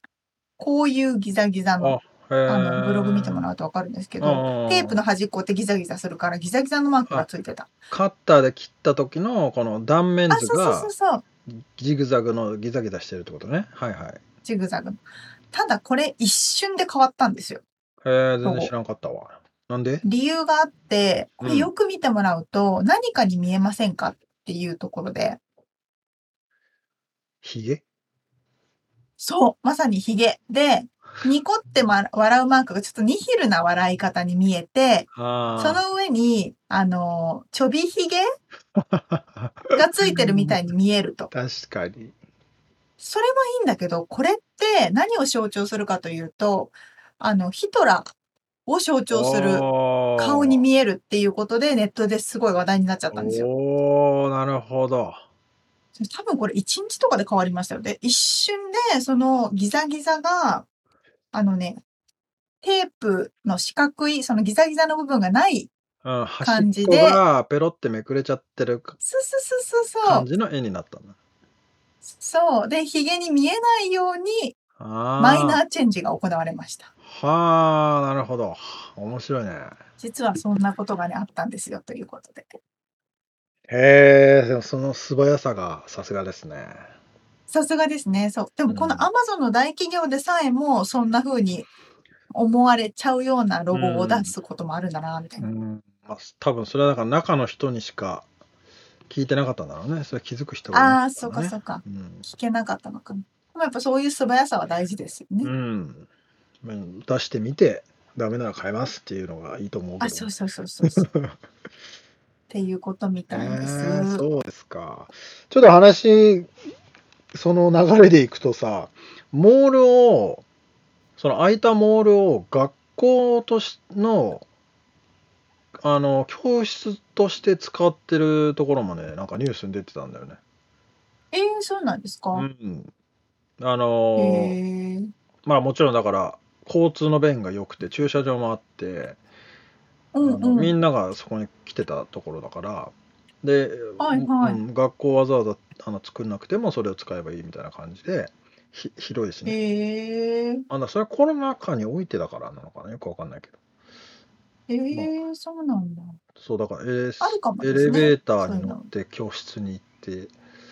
こういうギザギザの。あのブログ見てもらううと分かるんですけけど、テープの端っこってギザギザするからギザギザのマークがついてた。カッターで切った時のこの断面あ、図そうそうがそうそう。ジグザグのギザギザしてるってことねはいはいジグザグ。ただこれ一瞬で変わったんですよ。へえ全然知らんかったわなんで理由があって、こうれんよく見てもらうと何かに見えませんかっていうところで、ヒゲそう、まさにヒゲで、ニコって、ま、笑うマークがちょっとニヒルな笑い方に見えて、あその上に、あの、ちょびひげがついてるみたいに見えると。確かにそれはいいんだけど、これって何を象徴するかというと、あの、ヒトラーを象徴する顔に見えるっていうことで、ネットですごい話題になっちゃえったんですよ。おおなるほど多分これ1日とかで変わりましたよ。で、一瞬でそのギザギザが、あのね、テープの四角い、そのギザギザの部分がない、うん端感っじこでがペロってめくれちゃってるスススススそ感う、じの絵になったんだそう、で、ヒゲに見えないように、あマイナーーチェンジが行われました。はあなるほど面白いね実はそんなことがね、あったんですよ、ということで。へえでもその素早さがさすがですねさすがですね。そう。でもこのうんアマゾンの大企業でさえもそんな風に思われちゃうようなロゴを出すこともあるんだな、みたいうな。んまあ、多分それはだから中の人にしか聞いてなかったんだろうねそれ気づく人がいなああ、ったそんうだかねそうか。うん聞けなかったのかな。でもやっぱそういう素早さは大事ですよね。うんうん、出してみてダメなら変えますっていうのがいいと思うけどあ、そうそうそうそうそう。っていうことみたいでえーす。そうですかちょっと話その流れでいくとさモールをその空いたモールを学校としのあの教室として使ってるところもねなんかニュースに出てたんだよね。えー、そうなんですか、うん、あのえーえー。まあもちろんだから交通の便が良くて駐車場もあって、うんあのみうん。んながそこに来てたところだからで、はいはいうん学校わざわざあの作んなくてもそれを使えばいいみたいな感じでひ広いしね、えー、あんだそれはコロナ禍においてだからなのかなよくわかんないけどえー、そうなんだ。そうだからエレ,、あるかもエですねレベーターそういにうの乗って教室に行って